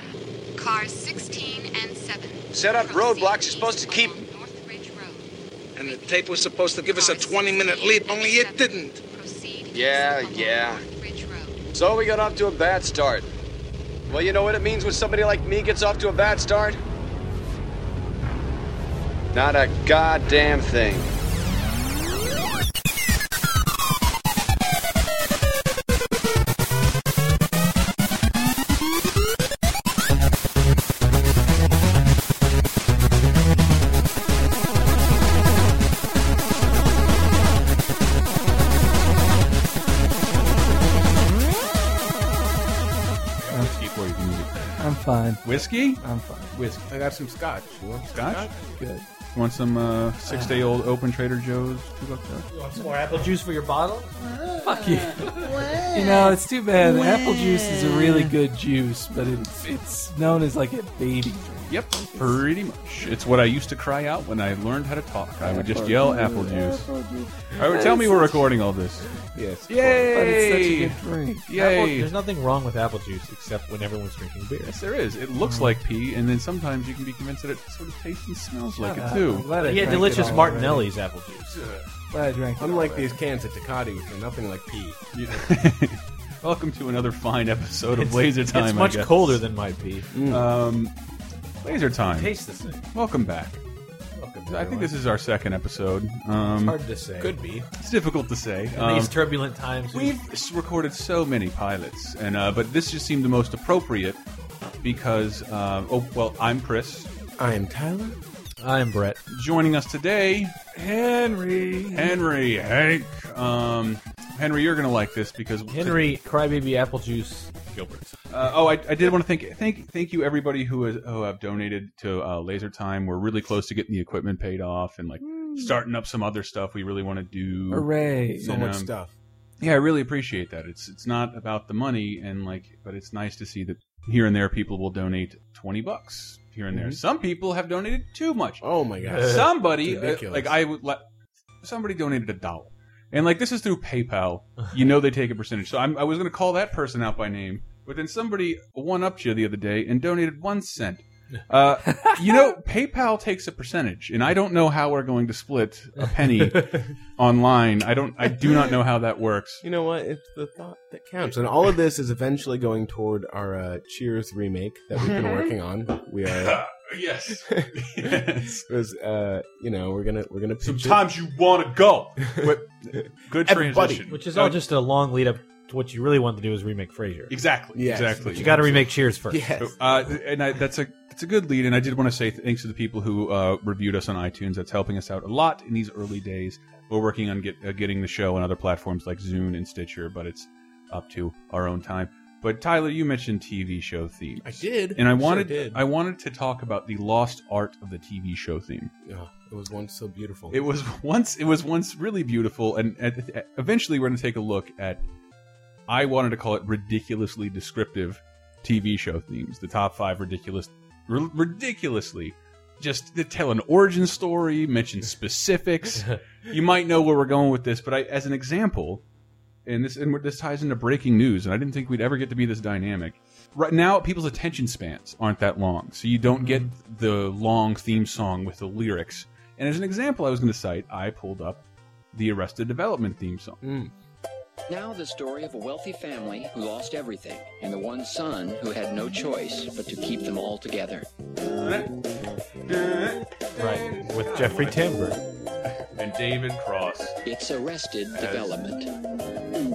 Cars 16 and 7. Set up proceed roadblocks you're supposed to east keep- along North Ridge Road. And the tape was supposed to give us a Cars 20 minute 16 lead, and only it 7. didn't. Proceed east Yeah, along yeah. North Ridge Road. So we got off to a bad start. Well, you know what it means when somebody like me gets off to a bad start? Not a goddamn thing. Whiskey for you. Music. I'm fine. Whiskey? I'm fine. Whiskey. I got some scotch. You want some Scotch? Good. Want some uh, six day old open Trader Joe's? Two buck there. You want some more apple juice for your bottle? Fuck you. you know, it's too bad. Apple juice is a really good juice, but it's it's known as like a baby drink. Yep, pretty much. It's what I used to cry out when I learned how to talk. I would just yell apple juice. All right, tell me we're recording all this. Yes. But Yay! it's such a good drink. Apple, Yay! there's nothing wrong with apple juice except when everyone's drinking beer. Yes, there is. It looks like pee, and then sometimes you can be convinced that it sort of tastes and smells like it I'm too. glad I He had drank it delicious all Martinelli's apple juice. already. Glad I drank it Unlike already. these cans at Ducati, which are nothing like pee. Welcome to another fine episode of Laser Time. It's I much guess. colder than might be. Um, Laser Time. Taste the same. Welcome back. I think this is our second episode. Um, Hard to say. could be. it's difficult to say. In Um, these turbulent times, we- We've s- recorded so many pilots, and uh, but this just seemed the most appropriate because uh, oh well, I'm Chris. I am Tyler. I'm Brett. Joining us today, Henry. Henry Hank. Um, Henry, you're gonna like this because Henry, crybaby apple juice, Gilbert. Uh, oh, I, I did want to thank thank thank you everybody who has who have donated to uh, Laser Time. We're really close to getting the equipment paid off and like starting up some other stuff we really want to do. Hooray. So And, much um, stuff. Yeah, I really appreciate that. It's it's not about the money and like, but it's nice to see that here and there people will donate twenty bucks here and there. Some people have donated too much. Oh my god. Somebody uh, ridiculous. like I would let somebody donated a dollar, and like this is through PayPal. You know they take a percentage. So I'm, I was going to call that person out by name, but then somebody one upped you the other day and donated one cent. Uh, you know, PayPal takes a percentage, and I don't know how we're going to split a penny online. I don't. I do not know how that works. You know what? It's the thought that counts. And all of this is eventually going toward our uh, Cheers remake that we've been working on. We are. yes. It was, uh, you know, we're gonna we're gonna pitch it. Sometimes you want to go. But good Everybody. transition. Which is all Uh, just a long lead up to what you really want to do is remake Frasier. exactly. Yes. Exactly. You got to remake Cheers first. Yes. Uh, and I, that's a it's a good lead, and I did want to say thanks to the people who uh, reviewed us on iTunes. That's helping us out a lot in these early days. We're working on get, uh, getting the show on other platforms like Zune and Stitcher, but it's up to our own time. But Tyler, you mentioned TV show themes. I did. and I Sure wanted did. I wanted to talk about the lost art of the TV show theme. Oh, it was once so beautiful. It was once it was once really beautiful, and at, eventually we're going to take a look at. I wanted to call it ridiculously descriptive TV show themes. The top five ridiculous, ri- ridiculously, just to tell an origin story, mention specifics. you might know where we're going with this, but I, as an example, and this and this ties into breaking news, and I didn't think we'd ever get to be this dynamic. Right now, people's attention spans aren't that long, so you don't get the long theme song with the lyrics. And as an example, I was going to cite, I pulled up the Arrested Development theme song. Now, the story of a wealthy family who lost everything and the one son who had no choice but to keep them all together. Right. With Jeffrey Tambor. And David Cross. It's arrested development.